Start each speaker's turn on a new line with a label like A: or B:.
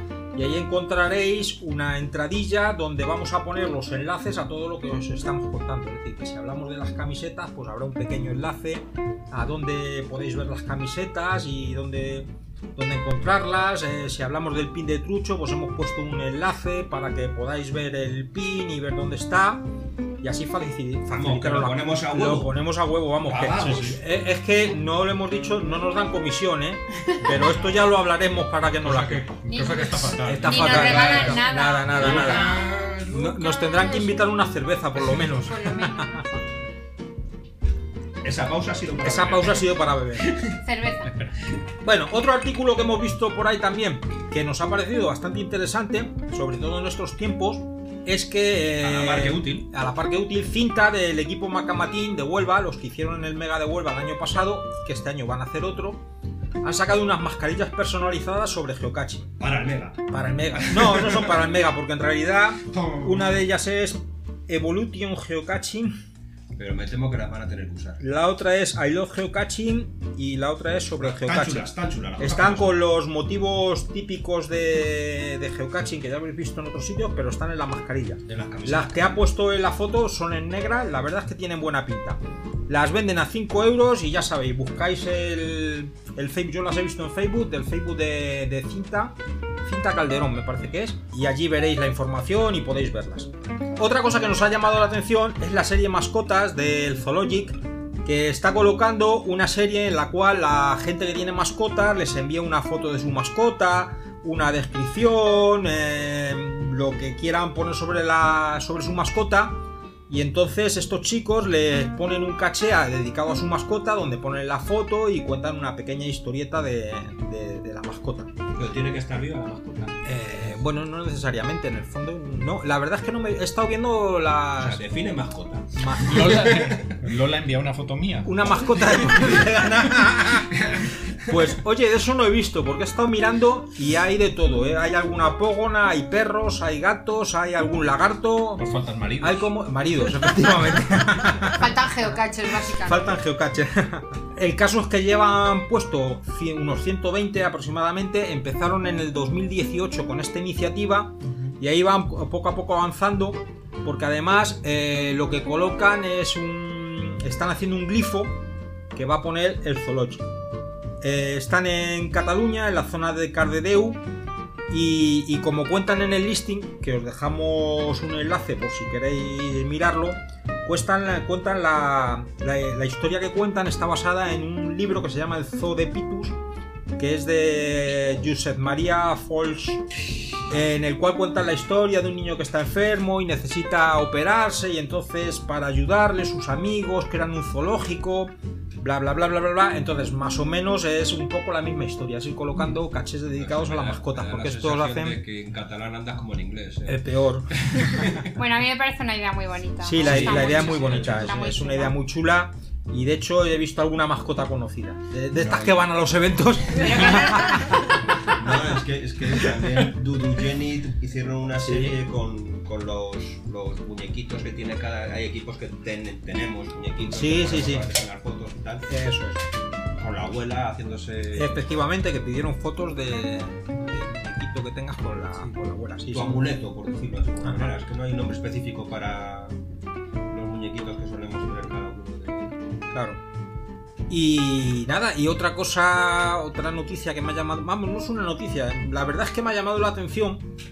A: y ahí encontraréis una entradilla donde vamos a poner los enlaces a todo lo que os estamos contando. Es decir, que si hablamos de las camisetas, pues habrá un pequeño enlace a donde podéis ver las camisetas y dónde, dónde encontrarlas. Eh, si hablamos del pin de trucho, pues hemos puesto un enlace para que podáis ver el pin y ver dónde está. Y así facili-
B: Vamos, que lo
A: la-
B: ponemos a
A: Lo
B: huevo.
A: ponemos a huevo, vamos.
B: Ah,
A: que-
B: vamos.
A: sí, sí. Eh, Es que no lo hemos dicho, no nos dan comisión, ¿eh? Pero esto ya lo hablaremos para que nos
C: Cosa
A: la
C: que, cosa que está fatal.
A: Está
D: Ni nos
A: fatal.
D: regalan
A: nada,
D: nada.
A: nada, nada. No- nos tendrán que invitar una cerveza, por lo menos.
D: Por lo menos.
B: Esa pausa ha sido para
A: Esa
B: beber.
A: pausa ha sido para beber.
D: Cerveza.
A: Bueno, otro artículo que hemos visto por ahí también, que nos ha parecido bastante interesante, sobre todo en estos tiempos, es que...
B: A la
A: eh,
B: par que útil.
A: A la par que útil, cinta del equipo Macamatín de Huelva, los que hicieron en el Mega de Huelva el año pasado, que este año van a hacer otro, han sacado unas mascarillas personalizadas sobre geocaching.
B: Para el Mega.
A: Para el Mega. No, no son para el Mega, porque en realidad una de ellas es Evolution Geocaching,
B: Pero me temo que las van a tener que usar.
A: la otra es I Love Geocaching y la otra es sobre
B: Tan
A: geocaching.
B: chulas, tan chulas. las
A: Están con los motivos típicos de, de geocaching que ya habéis visto en otros sitios, pero están en la mascarilla.
B: son. De las.
A: Las que ha puesto en la foto son en negra, la verdad es que tienen buena pinta. Las venden a 5 euros y ya sabéis, buscáis el, el Facebook, yo las he visto en Facebook, del Facebook de, de Cinta, Cinta Calderón me parece que es, y allí veréis la información y podéis verlas. Otra cosa que nos ha llamado la atención es la serie Mascotas del Zoologic, que está colocando una serie en la cual la gente que tiene mascotas les envía una foto de su mascota, una descripción, eh, lo que quieran poner sobre, la, sobre su mascota. Y entonces estos chicos les ponen un caché dedicado a su mascota donde ponen la foto y cuentan una pequeña historieta de, de- de la mascota.
B: Pero tiene que estar viva la mascota.
A: Eh, bueno, no necesariamente, en el fondo no. La verdad es que no me he estado viendo
B: O sea,
A: las...
B: define mascota.
A: ma-
C: Lola, Lola envía una foto mía.
A: una mascota de Pues oye, eso no he visto, porque he estado mirando y hay de todo, ¿eh? Hay alguna pógona, hay perros, hay gatos, hay algún lagarto,
C: Nos faltan maridos.
A: hay como... maridos, efectivamente.
D: Faltan geocaches, básicamente.
A: Faltan geocaches. El caso es que llevan puesto unos 120 aproximadamente, empezaron en el 2018 con esta iniciativa y ahí van poco a poco avanzando porque además eh, lo que colocan es un... están haciendo un glifo que va a poner el zoológico. Eh, están en Cataluña, en la zona de Cardedeu y, y como cuentan en el listing, que os dejamos un enlace por si queréis mirarlo, cuentan, la, la, historia que cuentan está basada en un libro que se llama El Zoo de Pitus, que es de Josep María Fols, en el cual cuentan la historia de un niño que está enfermo y necesita operarse y entonces para ayudarle sus amigos crean un zoológico, bla bla bla bla bla bla, entonces más o menos es un poco la misma historia, así colocando cachés dedicados a las mascotas, porque estos lo
B: sensación de
A: hacen
B: que en catalán andas como en inglés. ¿eh?
A: el peor.
D: Bueno, a mí me parece una idea muy bonita.
A: Sí, la, la idea es muy bonita, es, es una idea muy chula. Y de hecho he visto alguna mascota conocida. De, de estas
B: No,
A: que van a los eventos.
B: No, es que, es que también Dudu Jenny hicieron una
A: Sí.
B: serie con, con los, los muñequitos que tiene cada. Hay equipos que ten- tenemos muñequitos.
A: Sí,
B: que
A: sí, sí.
B: fotos y tal.
A: Eso es.
B: Con la abuela haciéndose.
A: Efectivamente, que pidieron fotos de, del muñequito que tengas con la, con la abuela. Sí,
B: tu
A: sí.
B: amuleto, por decirlo de alguna manera. Es que no hay nombre específico para los muñequitos que solemos
A: Claro. Y nada, y otra cosa, otra noticia que me ha llamado, vamos, no es una noticia, la verdad es que me ha llamado la atención,